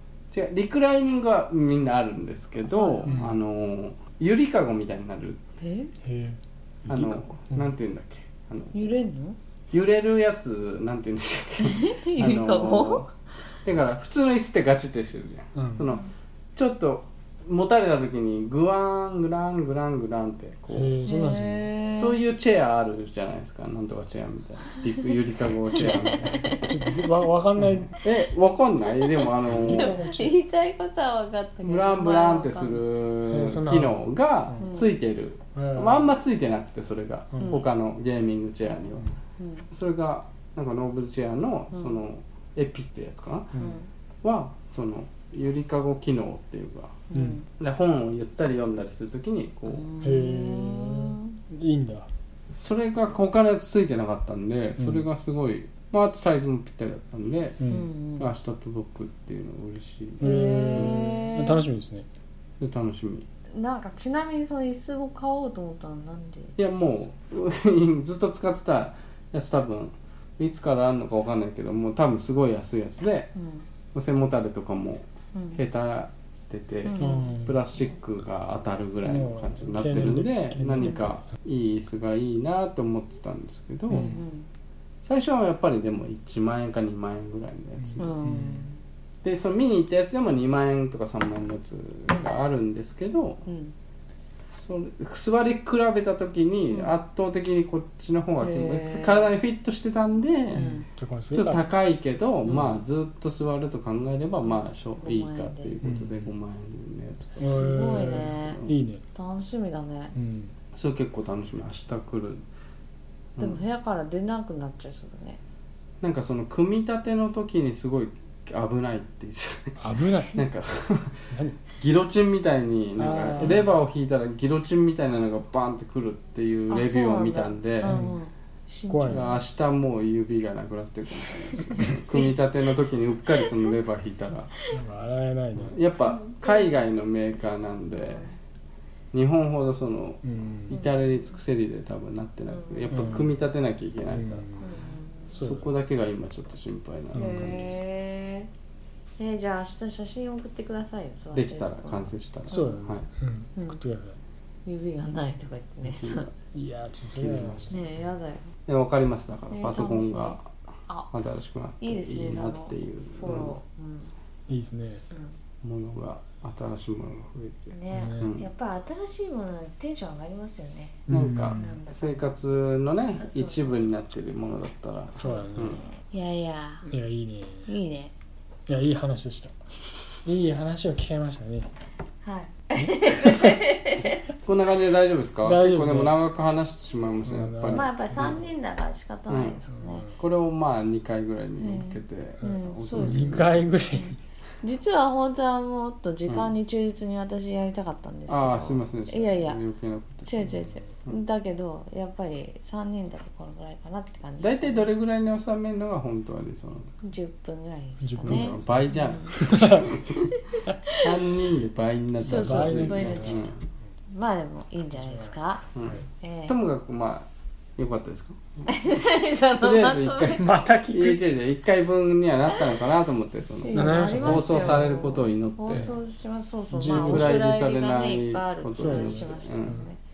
違うリクライニングはみんなあるんですけど、うんあのゆりかごみたいになるえへえあいいかのうんなんていうんだっけあの揺れんの揺れるやつなんて言うんでしたっ けゆりかごあのーだから普通の椅子ってガチってしてるじゃん、うんそのちょっと持たれた時にグワングラングラングランってこう、えーそうなんですねそうういうチェアあるじゃないですかなんとかチェアみたいな リフゆりかごチェアみたいなちょっとわわかんないえわかんないでもあのー 言いたいことは分かったけどブランブランってすえるーそんな機能がうんついてる、まあ、あんまついてなくてそれが、うん他のゲーミングチェアには、うんそれがなんかノーブルチェアのうんそのエピってやつかな、ううんんはそのゆりかご機能っていうかうんで本をゆったり読んだりするときにこう、うんへーいいんだそれが他のやつついてなかったんでうんそれがすごい、まあ、あとサイズもぴったりだったんで、ううんん明日届くっていうのが嬉しい、へへーー楽しみですねそれ楽しみなんかちなみにその椅子を買おうと思ったのはなんでいやもう ずっと使ってたやつ多分いつからあるのかわかんないけどもう多分すごい安いやつでうん背もたれとかもうんへたってて、うんうんプラスチックが当たるぐらいの感じになってるんでうん何かいい椅子がいいなと思ってたんですけど、うん最初はやっぱりでも1万円か2万円ぐらいのやつ、うんうんでその見に行ったやつでも2万円とか3万円のやつがあるんですけどうんそれ座り比べた時にうん圧倒的にこっちの方が、へー体にフィットしてたんで、んちょっとこれすちょるっとか高いけど、うんまあずっと座ると考えればまあしょ5いいかっていうことでうん5万円のやつすごいねいいね楽しみだねうんそれ結構楽しみ明日来る、うでもん部屋から出なくなっちゃいそうだねなんかその組み立ての時にすごい危ないっていう危ないなんか何ギロチンみたいになんあかーレバーを引いたらギロチンみたいなのがバンってくるっていうレビューを見たんであそうなんだうんうん慎重怖い明日もう指がなくなってるかもしれないし組み立ての時にうっかりそのレバー引いたらなんか洗えないねやっぱ海外のメーカーなんで日本ほどそのうん至れり尽くせりで多分なってなくてやっぱ組み立てなきゃいけないから、そこだけが今ちょっと心配なうん感じですへーえじゃあ明日写真送ってくださいよ座ってるできとこたら完成したらそうだねはいうんうん食ってくださ指がないとか言ってねそういいやーちょっとそれ切れはましたねえやだよで分かりましただかえらーパソコンがあ新しくなっていいいですねいそなのっていうフォローうんいいですねものが新しいものが増えてうんねねうんやっぱ新しいものはテンション上がりますよねなんかうんなんだか生活のねあそう一部になってるものだったらそうだねいやいやいやいいねいいねいやいい話でしたいい話を聞けましたねはいこんな感じで大丈夫ですか大丈夫です結構でも長く話してしまいましたねやっぱり、まあやっぱり3人だから仕方ないですよねこれをまあ2回ぐらいに向けて、うんお届けそうですね2回ぐらい実は本当はもっと時間に忠実に私やりたかったんですけどああすいませんでしたいやいや余計なこと違う違うう違うだけどやっぱり3人だとこのぐらいかなって感じです大体どれぐらいに収めるのが本当は理想なの10分ぐらいですか10ね分倍じゃん 3人で倍になっちゃうそうそううん倍になっちゃっまあでもいいんじゃないですかうんうんええともかくまあよかったですか そとのりあまえずと一回めまたいや聞いやいや一回分にはなったのかなと思ってそいのやなりましたよ放送されることを祈って放送しますそうそう十まあお分蔵入り裏入がりされないねいっぱいあるってことを話祈ってしましたけど